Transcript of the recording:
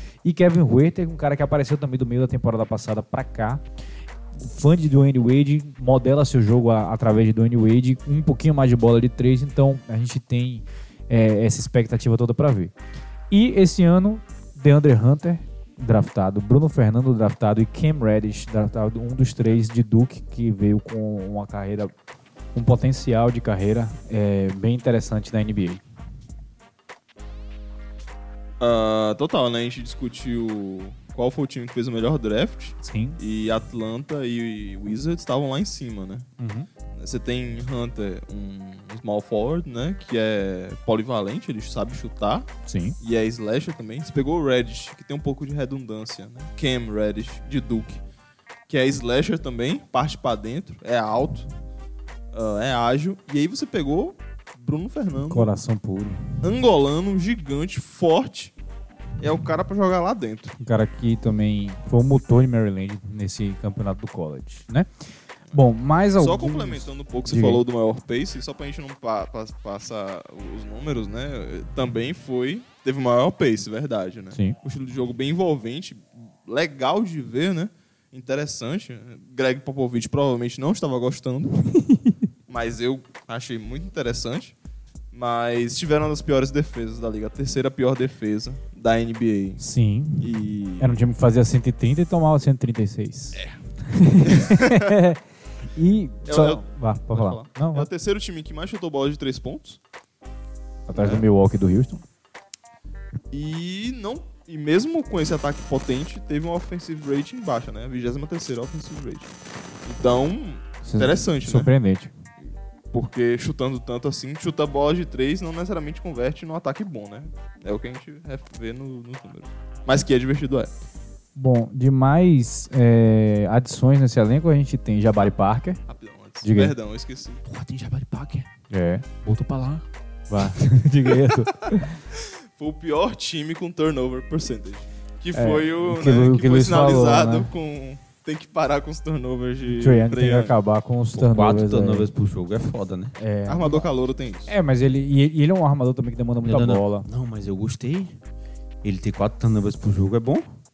E Kevin Huerter, um cara que apareceu também do meio da temporada passada pra cá. Fã de Dwayne Wade, modela seu jogo a- através de Dwayne Wade, um pouquinho mais de bola de três, então a gente tem é, essa expectativa toda pra ver. E esse ano, DeAndre Hunter draftado, Bruno Fernando draftado e Cam Reddish draftado, um dos três de Duke que veio com uma carreira, um potencial de carreira é, bem interessante na NBA. Ah, total, né? A gente discutiu qual foi o time que fez o melhor draft. Sim. E Atlanta e Wizards estavam lá em cima, né? Você tem Hunter, um small forward, né? Que é polivalente, ele sabe chutar. Sim. E é slasher também. Você pegou o Reddish, que tem um pouco de redundância, né? Cam Reddish, de Duke. Que é slasher também, parte pra dentro, é alto, ah, é ágil. E aí você pegou Bruno Fernando Coração puro. angolano, um gigante, forte. É o cara pra jogar lá dentro. Um cara que também foi um motor de Maryland nesse campeonato do college, né? Bom, mais alguns... Só complementando um pouco, você Diga aí. falou do maior pace, só pra gente não pa- pa- passar os números, né? Também foi. Teve o maior pace, verdade, né? Sim. Um estilo de jogo bem envolvente, legal de ver, né? Interessante. Greg Popovich provavelmente não estava gostando, mas eu achei muito interessante. Mas tiveram uma das piores defesas da liga, a terceira pior defesa da NBA. Sim. E Era um time que fazia 130 e então tomava 136. É. e Eu- só... eu- Vá, pode, Pode falar. falar. Não, é vá. o terceiro time que mais chutou bola de três pontos. atrás é. do Milwaukee e do Houston. E não. E mesmo com esse ataque potente, teve uma offensive rating baixa, né? 23 offensive rating. Então, Interessante, né? Surpreendente. porque chutando tanto assim, chutar bola de três não necessariamente converte num ataque bom, né? É o que a gente vê no- nos números. Mas que é divertido, é. Bom, de mais é, adições nesse elenco, a gente tem Jabari Parker. Rapidão, antes. Diga aí. Perdão, eu esqueci. Porra, tem Jabari Parker. É. Voltou pra lá. Vá. Diga aí, Arthur. Foi o pior time com turnover percentage. Que foi o, É, o que né, Lu- o que que foi Luiz falou, sinalizado né? com... Tem que parar com os turnovers de... Trae Young tem Trae que Young. acabar com os Pô, turnovers. Quatro aí. turnovers pro jogo é foda, né? É. Armador calouro tem isso. É, mas ele, e ele é um armador também que demanda muita Não, não, não. bola. Não, mas eu gostei. Ele ter quatro turnovers pro jogo é bom.